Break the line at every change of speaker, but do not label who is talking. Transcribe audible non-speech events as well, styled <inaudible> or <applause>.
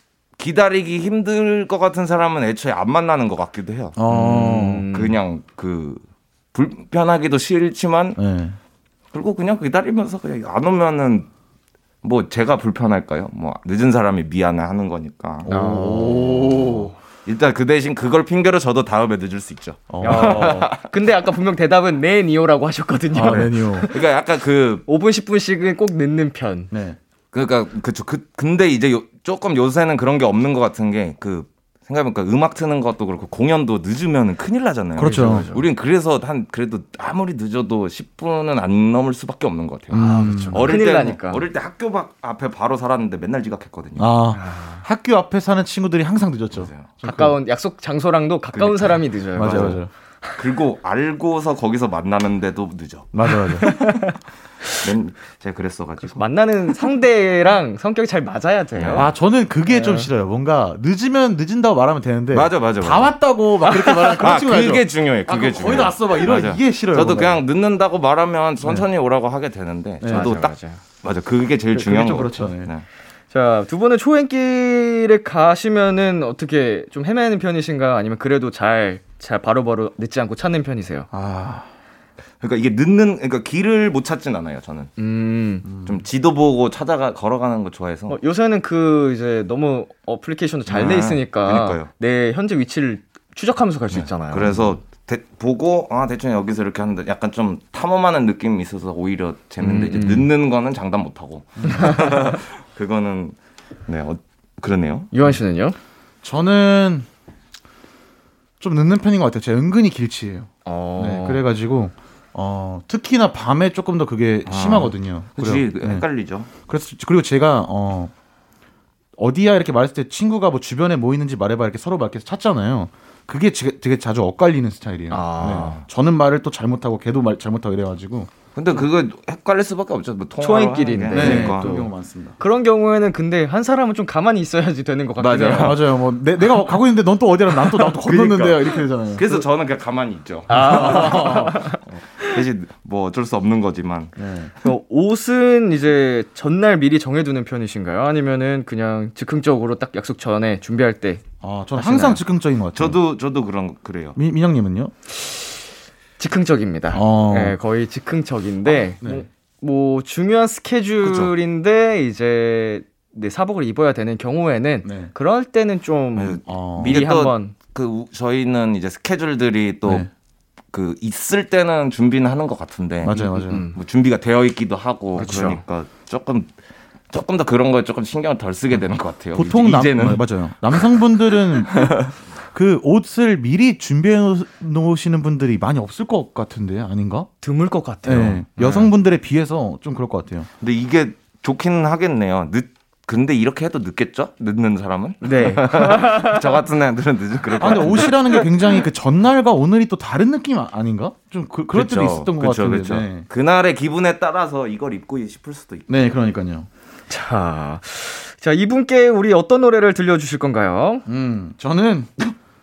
기다리기 힘들 것 같은 사람은 애초에 안 만나는 것 같기도 해요. 음. 그냥 그 불편하기도 싫지만 네. 그리고 그냥 기다리면서 그냥 안 오면은 뭐 제가 불편할까요? 뭐 늦은 사람이 미안해 하는 거니까. 오. 일단 그 대신 그걸 핑계로 저도 다음에 늦을 수 있죠. 어.
근데 아까 분명 대답은 네 니오라고 하셨거든요.
아, 네 니오. <laughs>
그러니까 약간 그
5분 10분씩은 꼭 늦는 편.
네. 그러니까 그쵸. 그 근데 이제 요, 조금 요새는 그런 게 없는 것 같은 게 그 생각해보니까 음악 트는 것도 그렇고 공연도 늦으면 큰일 나잖아요.
그렇죠. 그렇죠.
우리는 그래서 한 그래도 아무리 늦어도 10분은 안 넘을 수밖에 없는 것 같아요. 아, 그렇죠. 어릴 때 나니까. 어릴 때 학교 앞에 바로 살았는데 맨날 지각했거든요. 아,
아. 학교 앞에 사는 친구들이 항상 늦었죠.
가까운 약속 장소랑도 가까운 그러니까. 사람이 늦어요.
맞아요, 맞아요.
그리고 알고서 거기서 만나는데도 늦어.
맞아, 맞아. <laughs>
제가 그랬어가지고
만나는 상대랑 성격이 잘 맞아야 돼요.
아 저는 그게 네. 좀 싫어요. 뭔가 늦으면 늦은다고 말하면 되는데
맞아 맞아
다 맞아. 왔다고 막 그렇게 말하는 그런 아, 친구
그게 중요해. 그게 아, 중요해.
거의 다 왔어 막 이런 맞아. 이게 싫어요.
저도 뭔가. 그냥 늦는다고 말하면 천천히 네. 오라고 하게 되는데 네. 저도 맞아, 딱 맞아. 맞아 그게 제일 중요한 거 그렇죠. 네. 네.
자, 두 분은 초행길에 가시면은 어떻게 좀 헤매는 편이신가요? 아니면 그래도 잘, 잘 바로 바로 늦지 않고 찾는 편이세요? 아.
그러니까 이게 늦는 그러니까 길을 못 찾진 않아요 저는 음. 좀 지도 보고 찾아가 걸어가는 거 좋아해서 어,
요새는 그 이제 너무 어플리케이션도 잘돼 아, 있으니까 그러니까요. 내 현재 위치를 추적하면서 갈수 네. 있잖아요.
그래서 대, 보고 아 대충 여기서 이렇게 하는데 약간 좀 탐험하는 느낌이 있어서 오히려 재밌는데 음, 이제 음. 늦는 거는 장담 못 하고 <laughs> 그거는 네 어, 그러네요.
유한 씨는요?
저는 좀 늦는 편인 것 같아요. 제가 은근히 길치예요. 어. 네, 그래가지고 어, 특히나 밤에 조금 더 그게 아, 심하거든요.
그치, 네. 헷갈리죠.
그래서 그리고 제가 어 어디야 이렇게 말했을 때 친구가 뭐 주변에 뭐 있는지 말해봐 이렇게 서로 막 이렇게 찾잖아요. 그게 되게 자주 엇갈리는 스타일이에요. 아. 네. 저는 말을 또 잘못하고 걔도 말 잘못하고 이래가지고
근데 그거 헷갈릴 수밖에 없죠. 뭐
초행길인데 네,
그러니까. 그런 경우 많습니다.
그런 경우에는 근데 한 사람은 좀 가만히 있어야지 되는 것 같아요.
맞아요. 맞아요. 뭐 내, 가 가고 있는데 넌 또 어디라 난또 나도 건넜는데 그러니까. 이렇게 되잖아요.
그래서 저는 그냥 가만히 있죠. 아. <laughs> 대신 뭐 어쩔 수 없는 거지만. 네.
옷은 이제 전날 미리 정해두는 편이신가요? 아니면은 그냥 즉흥적으로 딱 약속 전에 준비할 때
아, 저는 항상 즉흥적인 것 같아요.
저도 저도 그런 그래요.
미, 민영님은요?
즉흥적입니다. 어. 네, 거의 즉흥적인데 아, 네. 뭐, 뭐, 중요한 스케줄인데 그쵸. 이제 네, 사복을 입어야 되는 경우에는 네. 그럴 때는 좀 네. 어. 미리 한번
그 저희는 이제 스케줄들이 또그 네. 있을 때는 준비는 하는 것 같은데
맞아요, 맞아요. 음,
뭐 준비가 되어 있기도 하고 그쵸. 그러니까 조금 조금 더 그런 거에 조금 신경을 덜 쓰게 되는 것 같아요.
보통 이제는 남, 맞아요. 남성분들은 <laughs> 그 옷을 미리 준비해 놓으시는 분들이 많이 없을 것 같은데 아닌가?
드물 것 같아요. 네.
여성분들에 비해서 좀 그럴 것 같아요.
근데 이게 좋긴 하겠네요. 늦 근데 이렇게 해도 늦겠죠? 늦는 사람은?
네. <laughs>
저 같은 애들은 늦을 그럴
아, 근데 옷이라는 게 굉장히 그 전날과 오늘이 또 다른 느낌 아, 아닌가? 좀 그, 럴 때도 있었던 것 그쵸, 같은데. 그쵸. 네.
그날의 기분에 따라서 이걸 입고 싶을 수도 있고.
네, 그러니까요.
자, 자 이분께 우리 어떤 노래를 들려주실 건가요?
음, 저는